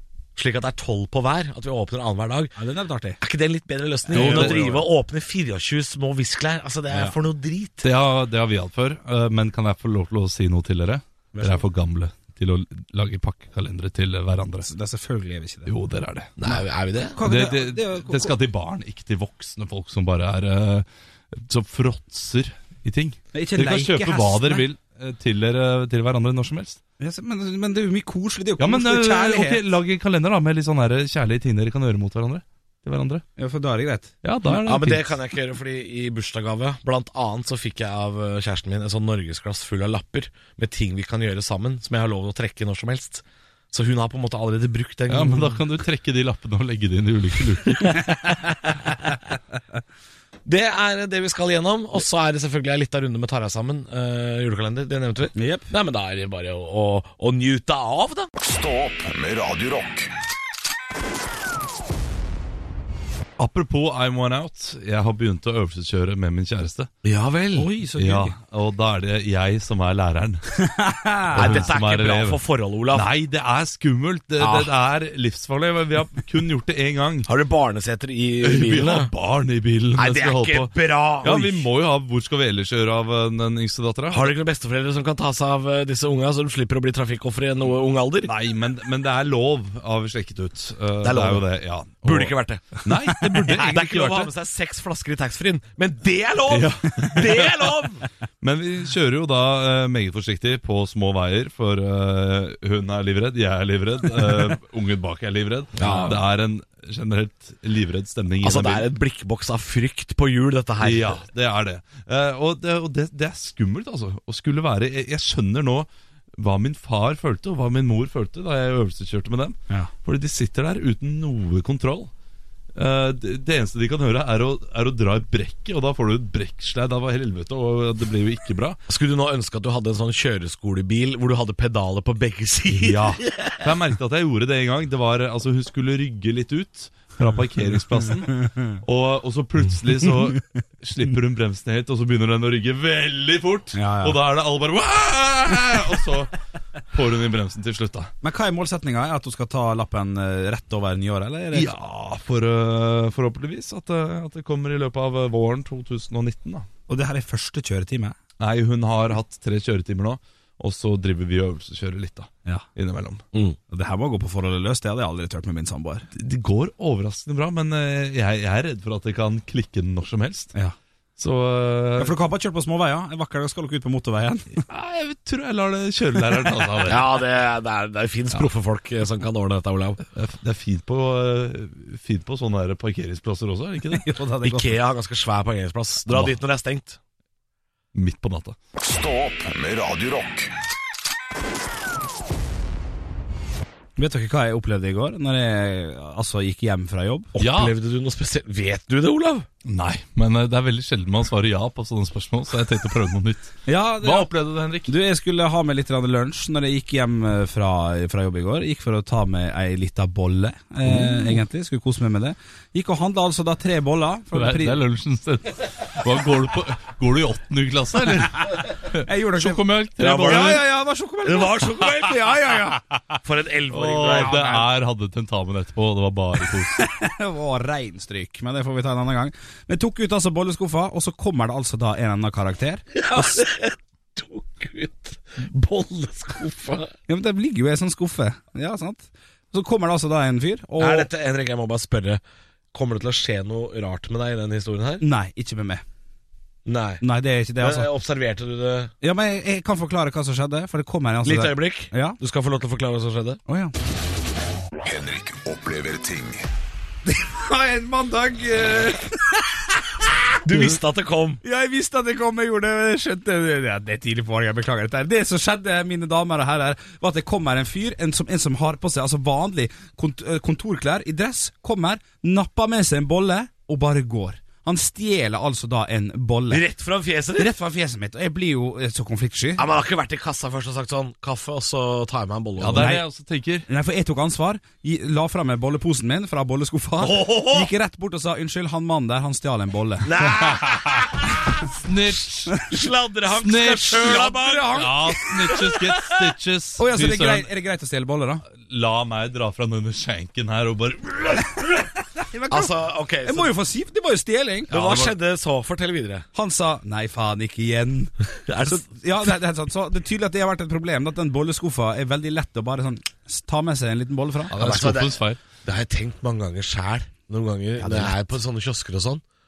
Slik at det er tolv på hver. At vi åpner annenhver dag. ja den er litt artig. Er ikke det en litt bedre løsning Jo, enn å jo, jo, jo. drive og åpne 24 små viskelær? Altså, det er Ja. for noe drit. Det har, det har vi hatt før, eh, men kan jeg få lov til å si noe til dere? Dere er for gamle til å lage pakkekalendere til hverandre. Det er selvfølgelig er vi ikke det. Jo, dere er det. Nei, er vi det? Hva- Det, det, det- det, det- skal til barn, ikke til voksne folk som bare er eh, Som fråtser i ting. Men ikke Dere kan leike kjøpe hva dere vil hestene. eh, til, dere, til hverandre når som helst. Ja, så- Men, men det er jo mye koselig. Det er jo Ja, men eh, koselig kjærlighet. ok, Lag en kalender da med litt sånn her kjærlige ting dere kan gjøre mot hverandre. Til hverandre Ja, for da er det greit. Ja, da er det Ja, men Det fint. kan jeg ikke gjøre, fordi i bursdagsgave Blant annet så fikk jeg av eh, kjæresten min En sånn norgesglass full av lapper med ting vi kan gjøre sammen, som jeg har lov å trekke når som helst. Så hun har på en måte allerede brukt den. Ja, men Da kan du trekke de lappene og legge de inn i ulike luker. Det er det vi skal gjennom. Og så er det selvfølgelig en liten runde med Tara sammen. eh, julekalender, det nevnte vi. Jep. Nei, men da er det bare å, å, å njute av, da. Stå opp med Radio Rock. Apropos I'm One Out. Jeg har begynt å øvelseskjøre med min kjæreste. Ja vel. Oi, så gøy. Ja, Og da er det jeg som er læreren. Nei, dette er Som er ikke bra elev. for forholdet, Olav. Nei, det er skummelt. Det, Ja. det Ah. er livsfarlig. Vi har kun gjort det én gang. Har du barneseter i Vi bilen? har da? barn i bilen. Nei, mens det vi er holder ikke på. bra. Ja, Oi. vi må jo ha Hvor skal vi ellers gjøre av eh, den yngste dattera? Har du ikke noen besteforeldre som kan ta seg av eh, disse unga, så du slipper å bli trafikkoffer i en noe ung alder? Nei, men, men det er lov av slekket ut. Eh, Det er lov. jo det, ja. Burde ikke vært det. Nei, det burde Det er egentlig ikke ikke lov å ha vært med det. seg seks flasker i taxfree-en, men det er lov! Ja. Det er lov! Men vi kjører jo da eh, meget forsiktig på små veier, for eh, hun er livredd, jeg er livredd, eh, ungen bak er livredd. Ja. Det er en generelt livredd stemning. i Altså, den det bilen. er et blikkboks av frykt på hjul, dette her. Ja, det er det. Eh, og det, og det, det er skummelt, altså. Å skulle være jeg, jeg skjønner nå hva min far følte, og hva min mor følte da jeg øvelseskjørte med dem. Ja. Fordi de sitter der uten noe kontroll. Eh, det, det eneste de kan høre, er å, er å dra i brekket, og da får du et brekksledd av helvete, og det blir jo ikke bra. Skulle du nå ønske at du hadde en sånn kjøreskolebil hvor du hadde pedaler på begge sider? Ja. For jeg merket at jeg gjorde det en gang. Det var, altså, hun skulle rygge litt ut fra parkeringsplassen, og, og så plutselig så slipper hun bremsen helt, og så begynner den å rygge veldig fort. Ja, ja. Og da er det alle bare "Wah!" Og så får hun i bremsen til slutt, da. Men hva er målsetninga? Er at du skal ta lappen eh, rett over nyåret, eller? Er det- Ja, for, øh, forhåpentligvis at, øh, at det kommer i løpet av øh, våren 2019, da. Og det her er første kjøretime? Nei, hun har hatt tre kjøretimer nå, og så driver vi og øvelseskjører litt, da. Ja. Innimellom. Og det her må gå på forholdet løs, det hadde jeg aldri tørt med min samboer. Det går overraskende bra, men øh, jeg, jeg er redd for at det kan klikke når som helst. Ja. Så eh, Ja, for dere har bare kjørt på småveier. En vakker dag skal dere ut på motorveien. Nei, jeg tror jeg lar det altså. kjørelæreren ta seg av det. Ja, det, det, er- det fins proffe folk eh, som kan ordne dette, Olav. Det er- Det er fint på, eh, fint på sånne der parkeringsplasser også, er det ikke det? Jo, det hadde gått. Ikea har ganske svær parkeringsplass. Dra dit når det er stengt. Midt på natta. Stå opp med Radio Rock. Vet dere hva jeg opplevde i går? Når jeg altså, gikk hjem fra jobb? Ja. Opplevde du noe spesielt? Vet du det, Olav? Nei, men eh, det er veldig sjelden man svarer ja på sånne spørsmål, så jeg tenkte å prøve noe nytt. Ja, Hva opplevde du, Henrik? Du, Jeg skulle ha med litt grann lunsj når jeg gikk hjem eh, fra, fra jobb i går. Gikk for å ta med ei lita bolle, eh, egentlig. Skulle kose meg med det. Gikk og handla altså da tre boller. For Det er, pri- det er lunsjen sted. Hva, går, du på, går du i åttende klasse, eller? jeg gjorde det Sjokomelk? tre Ja, var Ja, det- boller? ja, ja, det var sjokomelk! var sjokomelk! Ja, ja, ja. For en elleveåring du Å, er. det er hadde tentamen etterpå, og det var bare kos. Det var reinstryk, men det får vi ta en annen gang. Men jeg tok ut altså bolleskuffa, og så kommer det altså da en annen karakter. Tok ut bolleskuffa. Ja, men Det ligger jo i ei sånn skuffe. Ja, sant? Så kommer det altså da en fyr, og Er dette, Henrik, jeg må bare spørre. Kommer det til å skje noe rart med deg i den historien her? Nei, ikke med meg. Nei. Nei, det er ikke det, altså. Eh, Observerte du det? Ja, men jeg, jeg kan forklare hva som skjedde, for det kommer en altså Litt der- øyeblikk. Ja. Du skal få lov til å forklare hva som skjedde. Å ja. Henrik opplever ting en mandag eh? Du visste at det kom. Jeg visste at det kom, jeg gjorde det. Skjønte det. Ja, det er tidlig på året, jeg beklager dette. her. Det som skjedde, mine damer og herrer, var at det kommer en fyr, en som, en som har på seg altså vanlig kont eh, kontorklær i dress, kommer, napper med seg en bolle og bare går. Han stjeler altså da en bolle. Rett fra fjeset ditt. Rett fra fjeset mitt, og jeg blir jo eh, så konfliktsky. Ja, men har ikke vært i kassa først og sagt sånn Kaffe, og så tar jeg meg en bolle. Ja, det er det jeg også tenker. Nei, for jeg tok ansvar. gi- La fra meg bolleposen min fra bolleskuffa. Åhåhå! Gikk rett bort og sa 'unnskyld, han mannen der, han stjal en bolle'. Snitch! Sladrehank skal Snitch! sjøl ha bak! Ja, snitches get stitches. Oi, altså, Fy det er, søren. greit, er det greit å stjele boller, da? La meg dra fra denne skjenken her og bare Altså, ok jeg så, må jo få si Det var jo stjeling! Men hva skjedde så? Fortell videre. Han sa 'nei, faen, ikke igjen'. Så, ja, det, det, er sant. Så det er tydelig at det har vært et problem. At den bolleskuffa er veldig lett å bare sånn ta med seg en liten bolle fra. Det er skuffens feil. Det har jeg tenkt mange ganger sjæl. Noen ganger når jeg er på sånne kiosker og sånn.